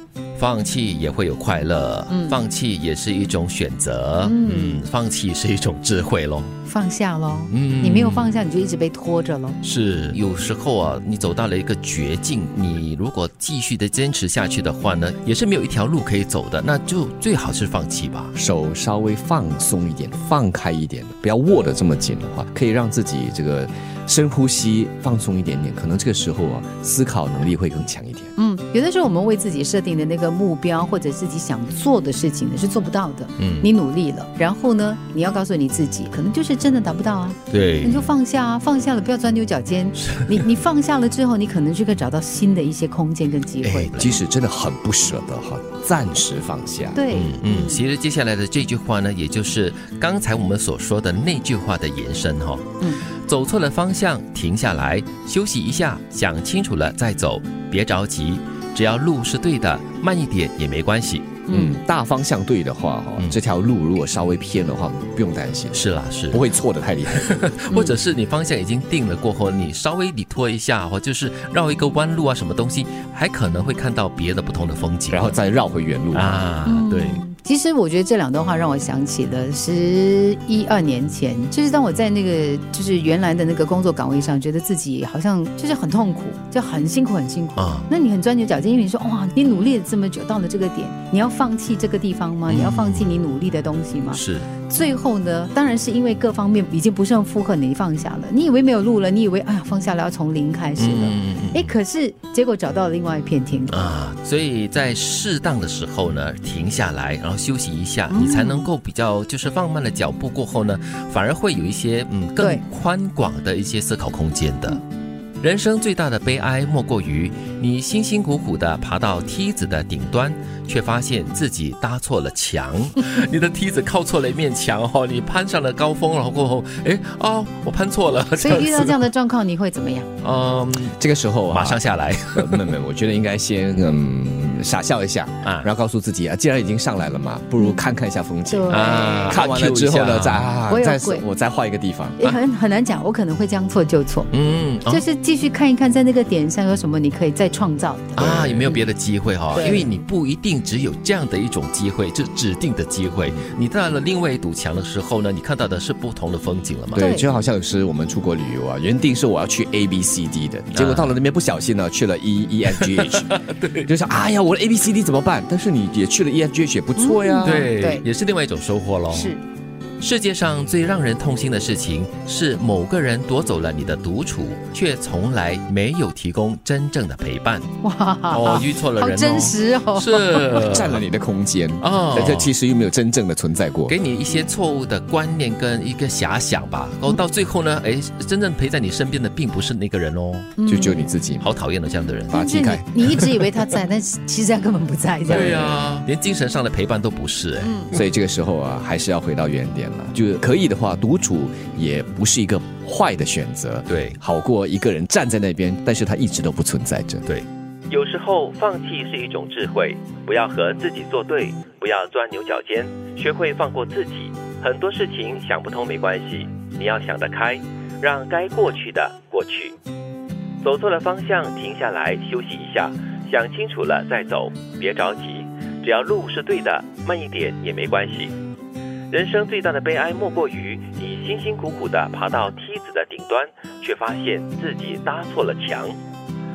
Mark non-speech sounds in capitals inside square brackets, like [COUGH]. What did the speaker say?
放弃也会有快乐，嗯放弃也是一种选择，嗯嗯，放弃是一种智慧咯。放下喽。嗯，你没有放下，你就一直被拖着喽。是有时候啊，你走到了一个绝境，你如果继续的坚持下去的话呢，也是没有一条路可以走的，那就最好是放弃吧。手稍微放松一点，放开一点，不要握得这么紧的话，可以让自己这个深呼吸，放松一点点。可能这个时候啊，思考能力会更强一点。嗯，有的时候我们为自己设定的那个目标或者自己想做的事情呢，是做不到的。嗯，你努力了，然后呢，你要告诉你自己，可能就是真的达不到啊，对你就放下啊，放下了，不要钻牛角尖。你你放下了之后，你可能就可以找到新的一些空间跟机会。哎即使真的很不舍得哈，暂时放下。对，嗯，其实接下来的这句话呢，也就是刚才我们所说的那句话的延伸哈、嗯，走错了方向，停下来休息一下，想清楚了再走，别着急，只要路是对的，慢一点也没关系。嗯，大方向对的话哈，嗯这条路如果稍微偏的话，不用担心，是啦，是不。会嗯错的太厉害。或者是你方向已经定了过后，你稍微你拖一下，或就是绕一个弯路啊，什么东西，还可能会看到别的不同的风景。然后再绕回原路啊，对，嗯其实我觉得这两段话让我想起了十一二年前，就是当我在那个就是原来的那个工作岗位上，觉得自己好像就是很痛苦，就很辛苦很辛苦。啊，那你很钻牛角尖，因为你说哇，你努力了这么久，到了这个点，你要放弃这个地方吗？嗯你要放弃你努力的东西吗？是，最后呢，当然是因为各方面已经不是很负荷你，放下了。你以为没有路了，你以为哎呀放下了要从零开始了，嗯哎、可是结果找到了另外一片天空。啊，所以在适当的时候呢，停下来，然后休息一下，嗯你才能够比较就是放慢了脚步过后呢，反而会有一些嗯更对宽广的一些思考空间的。人生最大的悲哀莫过于你辛辛苦苦的爬到梯子的顶端，却发现自己搭错了墙，你的梯子靠错了一面墙哦，你攀上了高峰，然后过后，哎哦，我攀错了，所以遇到这子，样的状况，你会怎么样？嗯，这个时候啊，马上下来呃，没有没有，我觉得应该先 [LAUGHS] 嗯傻笑一下，啊然后告诉自己啊，既然已经上来了嘛，不如看看一下风景。嗯对啊，看完了之后呢，再啊我有再鬼我再换一个地方。也很很难讲，我可能会将错就错，嗯，哦就是继续看一看在那个点上有什么你可以再创造的。啊，有没有别的机会哈、对因为你不一定只有这样的一种机会，就指定的机会。你到了另外一堵墙的时候呢，你看到的是不同的风景了嘛？对，对就好像有时我们出国旅游啊，原定是我要去 A B C D 的，结果到了那边不小心呢，去了 E E F G H，对， [LAUGHS] 就想哎呀，我的 A B C D 怎么办？但是你也去了 E F G H 也不错呀，嗯对也是另外一种收获喽。 [LAUGHS] 是，世界上最让人痛心的事情是，某个人夺走了你的独处，却从来没有提供真正的陪伴。哇，哦，遇错了啊好人、哦，真实 [LAUGHS] 哦。是占了你的空间，哦但这其实又没有真正的存在过。给你一些错误的观念跟一个遐想吧，然后到最后呢，哎，真正陪在你身边的并不是那个人哦，就只有你自己嘛，好讨厌的这样的人。把它就是踢开。你，你一直以为他在，但是其实他根本不在，这样。对呀、连精神上的陪伴都不是哎、所以这个时候啊，还是要回到原点了。就是可以的话，独处也不是一个坏的选择，对好过一个人站在那边，但是他一直都不存在着。有时候放弃是一种智慧，不要和自己作对，不要钻牛角尖，学会放过自己。很多事情想不通没关系，你要想得开，让该过去的过去。走错了方向，停下来休息一下，想清楚了再走，别着急。只要路是对的，慢一点也没关系。人生最大的悲哀莫过于你辛辛苦苦地爬到梯子的顶端，却发现自己搭错了墙。